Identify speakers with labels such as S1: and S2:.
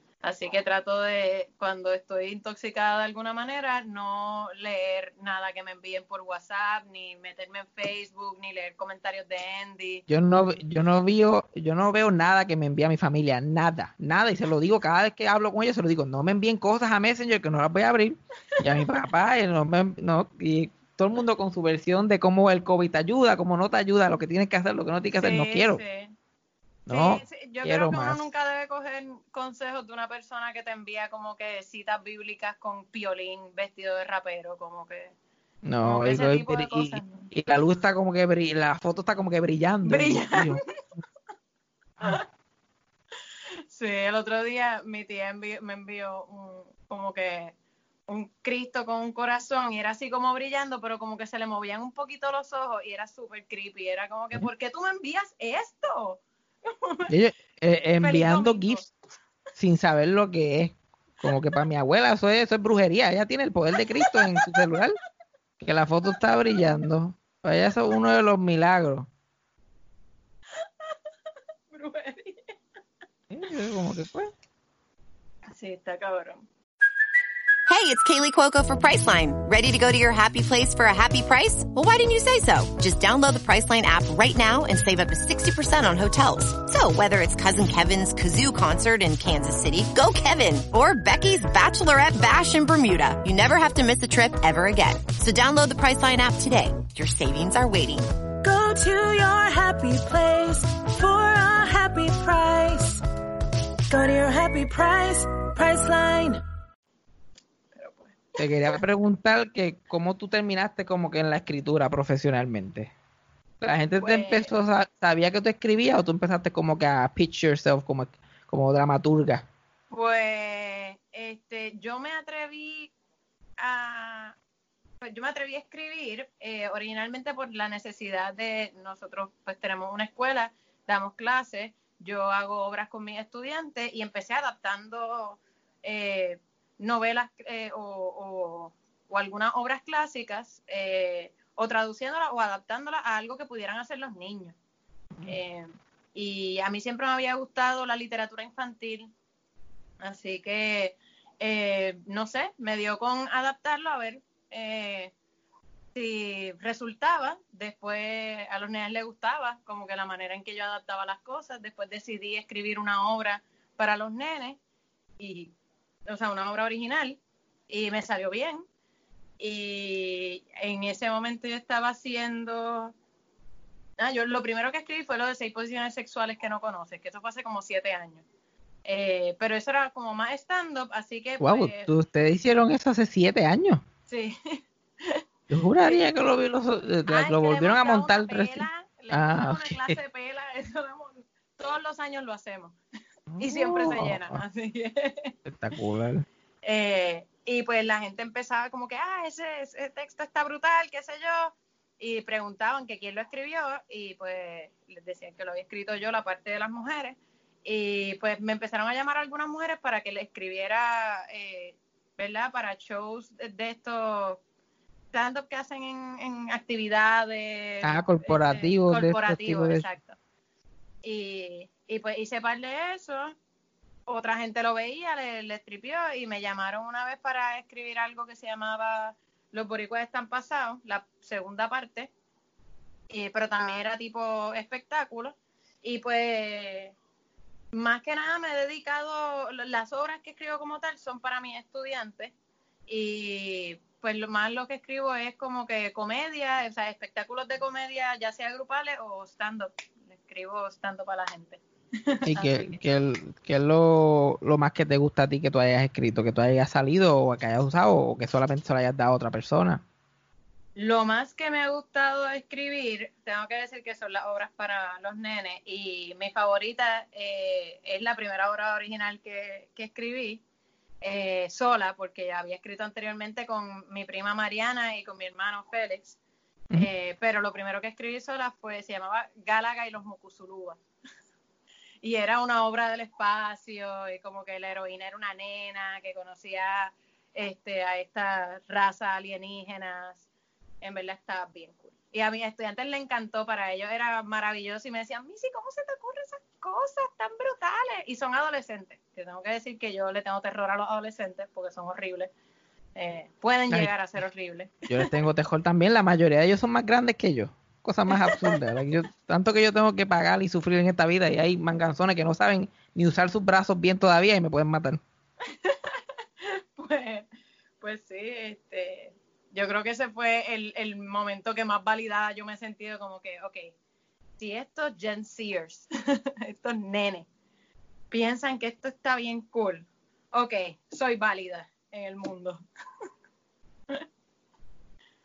S1: así que trato de, cuando estoy intoxicada de alguna manera, no leer nada que me envíen por WhatsApp, ni meterme en Facebook, ni leer comentarios de Andy.
S2: Yo no, yo no veo, yo no veo nada que me envíe a mi familia, nada, nada, y se lo digo cada vez que hablo con ellos, se lo digo, no me envíen cosas a Messenger que no las voy a abrir. Y a mi papá, y, no me- no, y todo el mundo con su versión de cómo el COVID te ayuda, cómo no te ayuda, lo que tienes que hacer, lo que no tienes que hacer, no quiero.
S1: sí.
S2: No,
S1: Sí, yo creo que
S2: más.
S1: uno nunca debe coger consejos de una persona que te envía como que citas bíblicas con piolín vestido de rapero, como que
S2: no,
S1: como que ese tipo de
S2: y-
S1: cosas, ¿no?
S2: y la luz está como que la foto está como que brillando.
S1: Brillando. Sí, el otro día mi tía me envió un, como que un Cristo con un corazón y era así como brillando, pero como que se le movían un poquito los ojos y era súper creepy. Era como que, ¿por qué tú me envías esto?
S2: Eh, enviando gifs sin saber lo que es. Como que para mi abuela eso es, eso es brujería. Ella tiene el poder de Cristo en su celular. Que la foto está brillando. Para ella eso es uno de los milagros.
S1: Brujería.
S2: Como que pues.
S1: Sí, está cabrón.
S3: Hey, it's Kaylee Cuoco for Priceline. Ready to go to your happy place for a happy price? Well, why didn't you say so? Just download the Priceline app right now and save up to 60% on hotels. So whether it's Cousin Kevin's Kazoo concert in Kansas City, go Kevin, or Becky's Bachelorette Bash in Bermuda, you never have to miss a trip ever again. So download the Priceline app today. Your savings are waiting.
S4: Go to your happy place for a happy price. Go to your happy price, Priceline.
S2: Te quería preguntar que cómo tú terminaste como que en la escritura profesionalmente. La gente te
S1: Pues-
S2: empezó, sa- sabía que tú escribías o tú empezaste como que a pitch yourself como, como dramaturga.
S1: Pues, este, yo me atreví a, pues yo me atreví a escribir eh, originalmente por la necesidad de nosotros, pues tenemos una escuela, damos clases, yo hago obras con mis estudiantes y empecé adaptando eh, novelas eh, o, o- o algunas obras clásicas eh, o traduciéndolas o adaptándolas a algo que pudieran hacer los niños. Eh, y a mí siempre me había gustado la literatura infantil, así que no sé, me dio con adaptarlo a ver si resultaba. Después a los nenes les gustaba, como que la manera en que yo adaptaba las cosas. Después decidí escribir una obra para los nenes, y, o sea, una obra original, y me salió bien. Y en ese momento yo estaba haciendo. Ah, yo lo primero que escribí fue lo de seis posiciones sexuales que no conoces, que eso fue hace como siete años. Eh, pero eso era como más stand-up, así que
S2: Wow,
S1: pues,
S2: ustedes hicieron eso hace siete años.
S1: sí.
S2: Yo juraría que lo, vi los- eh,
S1: Ah,
S2: lo volvieron a montar.
S1: pela,
S2: Ah,
S1: una clase de pela, eso lo hemos- todos los años lo hacemos y siempre se
S2: Oh,
S1: llena, así que
S2: Espectacular.
S1: eh, y pues la gente empezaba como que, ah, ese, ese texto está brutal, qué sé yo, y preguntaban que quién lo escribió y pues les decían que lo había escrito yo, la parte de las mujeres, y pues me empezaron a llamar algunas mujeres para que le escribiera, eh, ¿verdad? Para shows de, de estos stand-up que hacen en, en actividades.
S2: Ah, corporativos, de estos
S1: corporativos,
S2: tipos de-
S1: exacto. Y, y pues hice par de eso otra gente lo veía, le, le tripió y me llamaron una vez para escribir algo que se llamaba Los boricuas están pasados, la segunda parte, eh, pero también era tipo espectáculo. Y pues, más que nada me he dedicado, las obras que escribo como tal son para mis estudiantes y pues lo más lo que escribo es como que comedia, o sea, espectáculos de comedia, ya sea grupales o stand-up. Escribo stand-up para la gente.
S2: Y
S1: Así
S2: que, que, es lo, lo más que te gusta a ti que tú hayas escrito, que tú hayas salido o que hayas usado o que solamente se lo hayas dado a otra persona.
S1: Lo más que me ha gustado escribir, tengo que decir que son las obras para los nenes y mi favorita eh, es la primera obra original que, que escribí eh, sola, porque ya había escrito anteriormente con mi prima Mariana y con mi hermano Félix. Eh, pero lo primero que escribí sola fue, se llamaba Gálaga y los Mucusulúa. Y era una obra del espacio y como que la heroína era una nena que conocía este, a esta raza alienígenas. En verdad estaba bien cool. Y a mis estudiantes le encantó, para ellos era maravilloso y me decían, Missy, ¿cómo se te ocurren esas cosas tan brutales? Y son adolescentes, que tengo que decir que yo le tengo terror a los adolescentes porque son horribles. Eh, pueden
S2: Ay.
S1: llegar a ser horribles.
S2: Yo les tengo terror también, la mayoría de ellos son más grandes que yo. Cosa más absurda. tanto que yo tengo que pagar y sufrir en esta vida y hay manganzones que no saben ni usar sus brazos bien todavía y me pueden matar.
S1: Pues, pues sí, este, yo creo que ese fue el, el momento que más validada yo me he sentido como que, ok, si estos Gen Sears, estos nenes, piensan que esto está bien cool, ok, soy válida en el mundo.